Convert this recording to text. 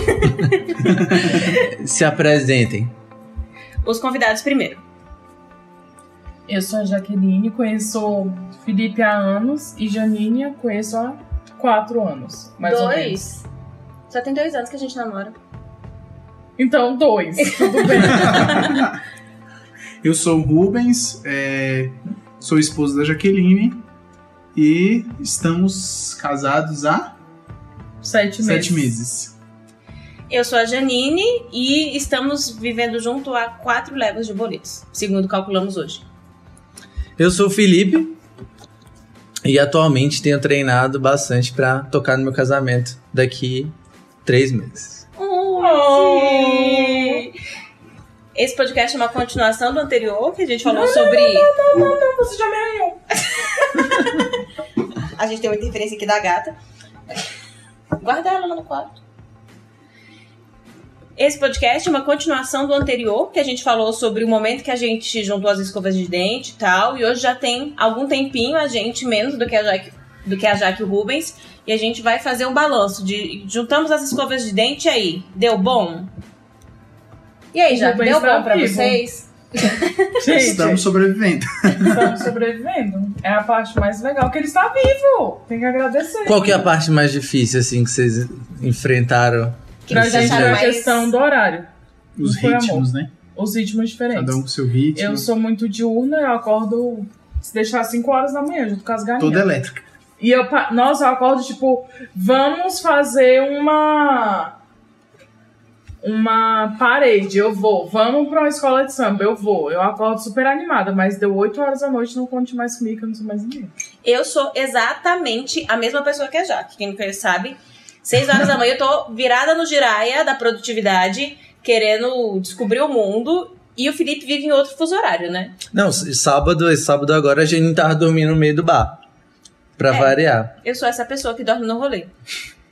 Se apresentem. Os convidados primeiro. Eu sou a Jaqueline, conheço Felipe há anos e Janine conheço há quatro anos, mais ou menos. dois. Só tem dois anos que a gente namora. Então, dois, tudo bem. Eu sou o Rubens, é, sou esposo da Jaqueline e estamos casados há Sete meses. sete meses. Eu sou a Janine e estamos vivendo junto há quatro léguas de boletos, segundo calculamos hoje. Eu sou o Felipe e atualmente tenho treinado bastante para tocar no meu casamento daqui três meses. Oh, sim. Esse podcast é uma continuação do anterior, que a gente falou sobre. Não, não, não, você já me arranhou. A gente tem uma interferência aqui da gata. Guarda ela lá no quarto. Esse podcast é uma continuação do anterior, que a gente falou sobre o momento que a gente juntou as escovas de dente e tal. E hoje já tem algum tempinho, a gente menos do que a Jaque, do que a Jaque e o Rubens. E a gente vai fazer um balanço de juntamos as escovas de dente e aí, deu bom? E aí, Rubens deu tá bom pra vivo. vocês? Gente, Estamos sobrevivendo. estamos sobrevivendo. É a parte mais legal, que ele está vivo. Tem que agradecer. Qual que é a parte mais difícil assim que vocês enfrentaram? Que Pra gente é a questão do horário. Os ritmos, né? Os ritmos diferentes. Cada um com seu ritmo. Eu sou muito diurna, eu acordo se deixar 5 horas da manhã, junto com as galinhas. Toda elétrica. E eu, nossa, eu acordo tipo, vamos fazer uma uma parede, eu vou. Vamos pra uma escola de samba, eu vou. Eu acordo super animada, mas deu 8 horas da noite, não conte mais comigo, que eu não sou mais ninguém. Eu sou exatamente a mesma pessoa que a Jaque. Quem me conhece sabe. Seis horas da manhã eu tô virada no giraia da produtividade, querendo descobrir o mundo. E o Felipe vive em outro fuso horário, né? Não, sábado, esse sábado agora a gente tava dormindo no meio do bar. Pra É. variar. Eu sou essa pessoa que dorme no rolê.